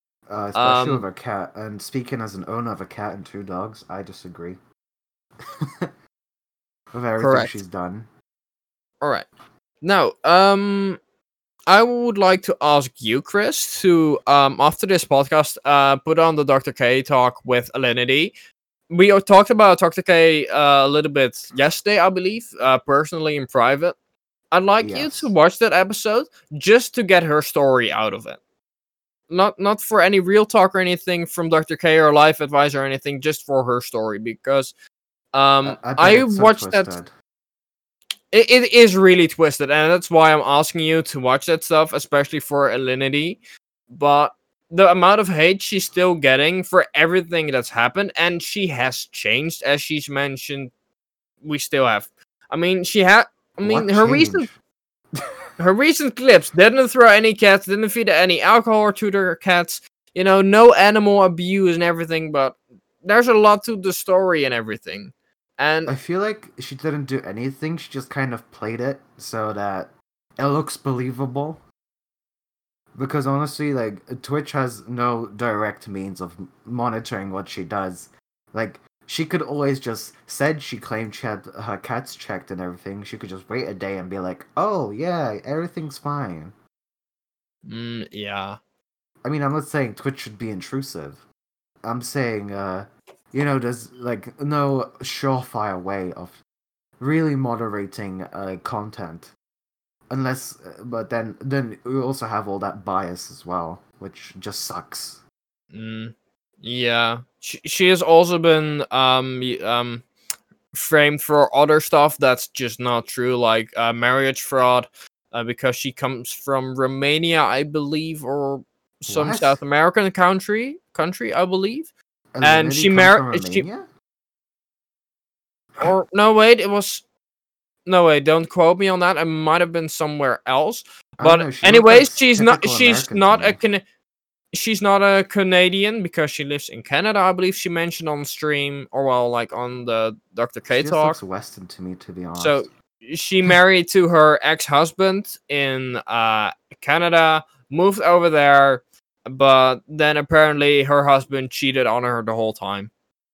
Uh, especially Um, with a cat. And speaking as an owner of a cat and two dogs, I disagree. with everything Correct. she's done. All right. Now, um, I would like to ask you, Chris, to um after this podcast, uh, put on the Dr. K talk with Alinity. We talked about Dr. K uh, a little bit yesterday, I believe, uh, personally in private. I'd like you to watch that episode just to get her story out of it. Not not for any real talk or anything from Dr. K or life advice or anything, just for her story because um I, I, so watched that twisted. it, it is really twisted and that's why i'm asking you to watch that stuff especially for alinity but the amount of hate she's still getting for everything that's happened and she has changed as she's mentioned we still have i mean she had i mean What her recent changed? Her recent clips didn't throw any cats didn't feed any alcohol to their cats you know no animal abuse and everything but there's a lot to the story and everything and I feel like she didn't do anything. She just kind of played it so that it looks believable. Because honestly, like Twitch has no direct means of monitoring what she does. Like she could always just said she claimed she had her cats checked and everything. She could just wait a day and be like, "Oh yeah, everything's fine." mm, yeah I mean, I'm not saying Twitch should be intrusive. I'm saying, uh, you know, there's like no surefire way of really moderating uh, content, unless. uh, But then, then we also have all that bias as well, which just sucks. Mm, yeah, she she has also been um um framed for other stuff that's just not true, like uh, marriage fraud, uh, because she comes from Romania, I believe, or some What? South American country country, I believe. A And she married. she- Or no, wait, it was. No wait, don't quote me on that. It might have been somewhere else. But know, she anyways, she's not. She's American not a. Can- She's not a Canadian because she lives in Canada. I believe she mentioned on stream or well, like on the Dr. K She talk. looks Western to me, to be honest. So she married to her ex-husband in uh, Canada, moved over there, but then apparently her husband cheated on her the whole time.